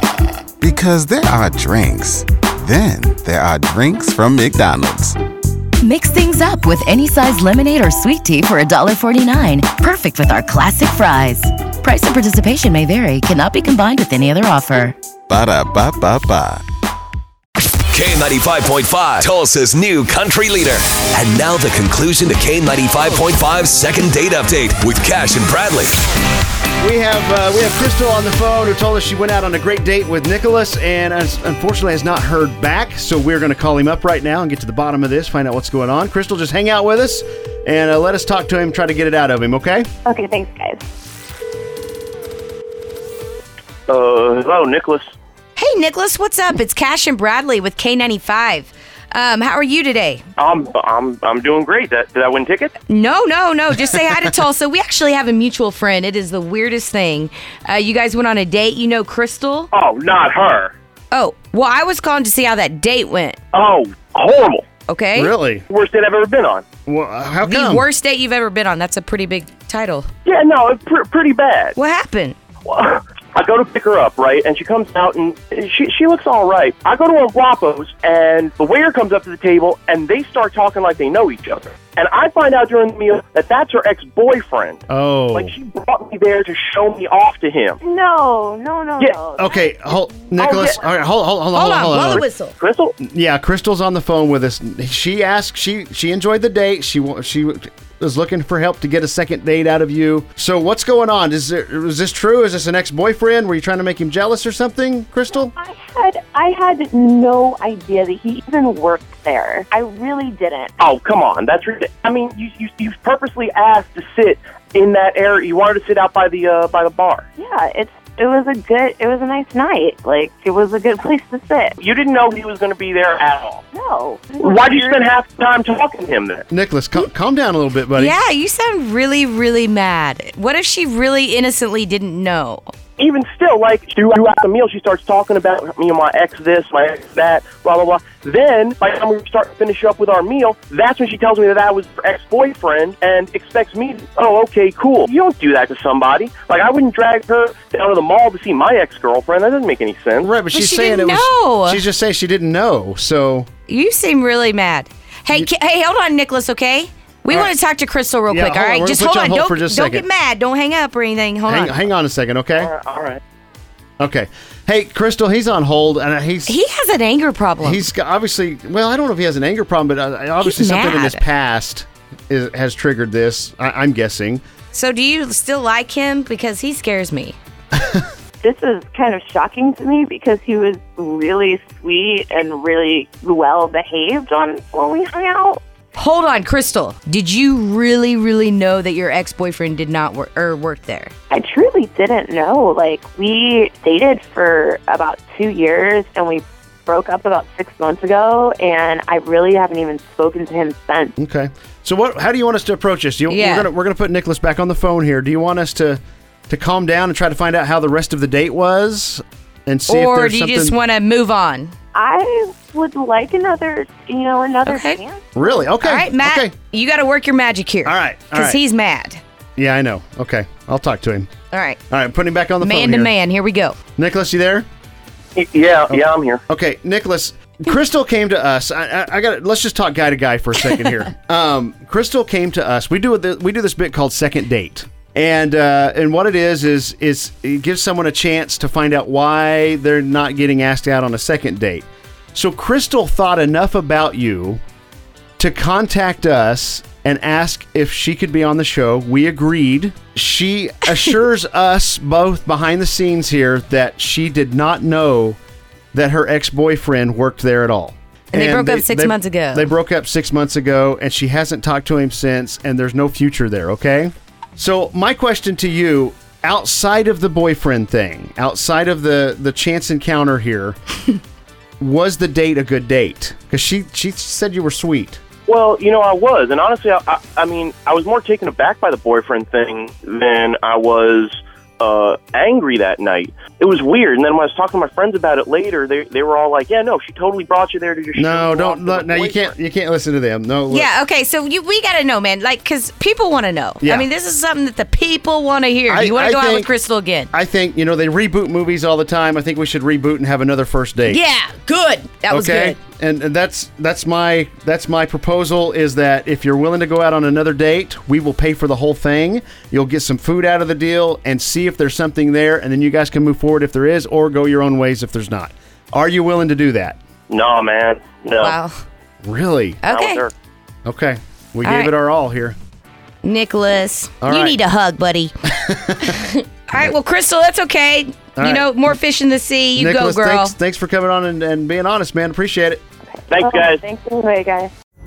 Because there are drinks, then there are drinks from McDonald's. Mix things up with any size lemonade or sweet tea for $1.49. Perfect with our classic fries. Price and participation may vary, cannot be combined with any other offer. Ba da ba ba ba. K95.5, Tulsa's new country leader. And now the conclusion to K95.5's second date update with Cash and Bradley. We have uh, we have Crystal on the phone who told us she went out on a great date with Nicholas and has- unfortunately has not heard back. So we're going to call him up right now and get to the bottom of this, find out what's going on. Crystal, just hang out with us and uh, let us talk to him, try to get it out of him. Okay? Okay, thanks, guys. Uh, hello, Nicholas. Hey, Nicholas, what's up? It's Cash and Bradley with K95. Um, how are you today? I'm I'm I'm doing great. That, did I win tickets? No, no, no. Just say hi to Tulsa. We actually have a mutual friend. It is the weirdest thing. Uh, you guys went on a date. You know Crystal? Oh, not her. Oh, well, I was calling to see how that date went. Oh, horrible. Okay? Really? Worst date I've ever been on. Well, uh, how The come? worst date you've ever been on. That's a pretty big title. Yeah, no, it's pr- pretty bad. What happened? I go to pick her up, right, and she comes out and she she looks all right. I go to a Guapo's and the waiter comes up to the table and they start talking like they know each other. And I find out during the meal that that's her ex-boyfriend. Oh. Like she brought me there to show me off to him. No, no, no, Yeah. no. okay, hold, Nicholas. yeah. All right, hold, hold, hold, Hold on. hold Blow the on. whistle. Crystal, Yeah, Crystal's on the phone with us. She asked. She she enjoyed the date. She wa- she was looking for help to get a second date out of you. So what's going on? Is there, is this true? Is this an ex boyfriend? Were you trying to make him jealous or something, Crystal? I had I had no idea that he even worked there. I really didn't. Oh, come on. That's ridiculous. I mean, you, you, you purposely asked to sit in that area. You wanted to sit out by the uh, by the bar. Yeah, it's it was a good it was a nice night. Like it was a good place to sit. You didn't know he was going to be there at all. No. Why'd you spend half the time talking to him then? Nicholas, cal- calm down a little bit, buddy. Yeah, you sound really, really mad. What if she really innocently didn't know? Even still, like, throughout the meal, she starts talking about me and my ex this, my ex that, blah, blah, blah. Then, by the time we start to finish up with our meal, that's when she tells me that I was her ex boyfriend and expects me to, oh, okay, cool. You don't do that to somebody. Like, I wouldn't drag her down to the mall to see my ex girlfriend. That doesn't make any sense. Right, but she's she saying it didn't was. know. She's just saying she didn't know. So You seem really mad. Hey, ca- hey, hold on, Nicholas. Okay, we want to talk to Crystal real Yeah, quick. hold All on, right, we're just gonna hold put you on hold on. Don't, for just a don't second. get mad. Don't hang up or anything. Hold hang, on. hang on a second, okay? All right, All right. Okay. Hey, Crystal, he's on hold, and he's He has an anger problem. he's got- obviously well. I don't know if he has an anger problem, but uh, obviously He's something in mad. his past is, has triggered this. I, I'm guessing. so, do you still like him? Because he scares me. This is kind of shocking to me because he was really sweet and really well behaved on when we hung out. Hold on, Crystal. Did you really, really know that your ex-boyfriend did not work or work there? I truly didn't know. Like we dated for about two years and we broke up about six months ago and I really haven't even spoken to him since. Okay. So what? How do you want us to approach this? You, Yeah. We're gonna we're gonna put Nicholas back on the phone here. Do you want us to to calm down and try to find out how the rest of the date was, and see if or there's do you something? just want to move on? I would like another, you know, another Okay. chance. really? Okay. All right, Matt. Okay. You got to work your magic here. All right, all Because right. he's mad. Yeah, I know. Okay, I'll talk to him. All right. All right, put him back on the phone. Man to here. man. Here we go. Nicholas, you there? Y- Yeah, yeah, I'm here. Okay, Nicholas. Crystal came to us. I, I, I got. Let's just talk guy to guy for a second here. um, Crystal came to us. We do the, we do this bit called second date, and uh, and what it is is is it gives someone a chance to find out why they're not getting asked out on a second date. So Crystal thought enough about you to contact us and ask if she could be on the show. We agreed. She assures us both behind the scenes here that she did not know that her ex boyfriend worked there at all. And they broke up six months ago. They broke up six months ago, and she hasn't talked to him since, and there's no future there, okay? So, my question to you outside of the boyfriend thing, outside of the, the chance encounter here, was the date a good date? Because she, she said you were sweet. Well, you know, I was, and honestly, I, I, I mean, I was more taken aback by the boyfriend thing than I was uh, angry that night. It was weird. And then when I was talking to my friends about it later, they, they were all like, yeah, no, she totally brought you there to just show No, you don't. off Look, to no, her you can't. You can't listen to them. No. Look. Yeah. Okay. So you, we got to know, man. Like, because people want to know. Yeah. I mean, this is something that the people want to hear. I- you want I to go out with think- Crystal again? I think you know they reboot movies all the time. I think we should reboot and have another first date. yeah. Good. That was okay. good. And and that's that's my that's my proposal is that if you're willing to go out on another date, we will pay for the whole thing. You'll get some food out of the deal and see if there's something there, and then you guys can move forward if there is, or go your own ways if there's not. Are you willing to do that? No, man. No. Wow. Really? Not with Okay. her. Okay. We All gave right. it our all here. Nicholas, All you right. need a hug, buddy. All right. Well, Crystal, that's okay. All you right. know, more fish in the sea. You Nicholas, go, girl. Thanks, thanks for coming on and, and being honest, man. Appreciate it. Thanks, Oh, guys. Thanks anyway, guys.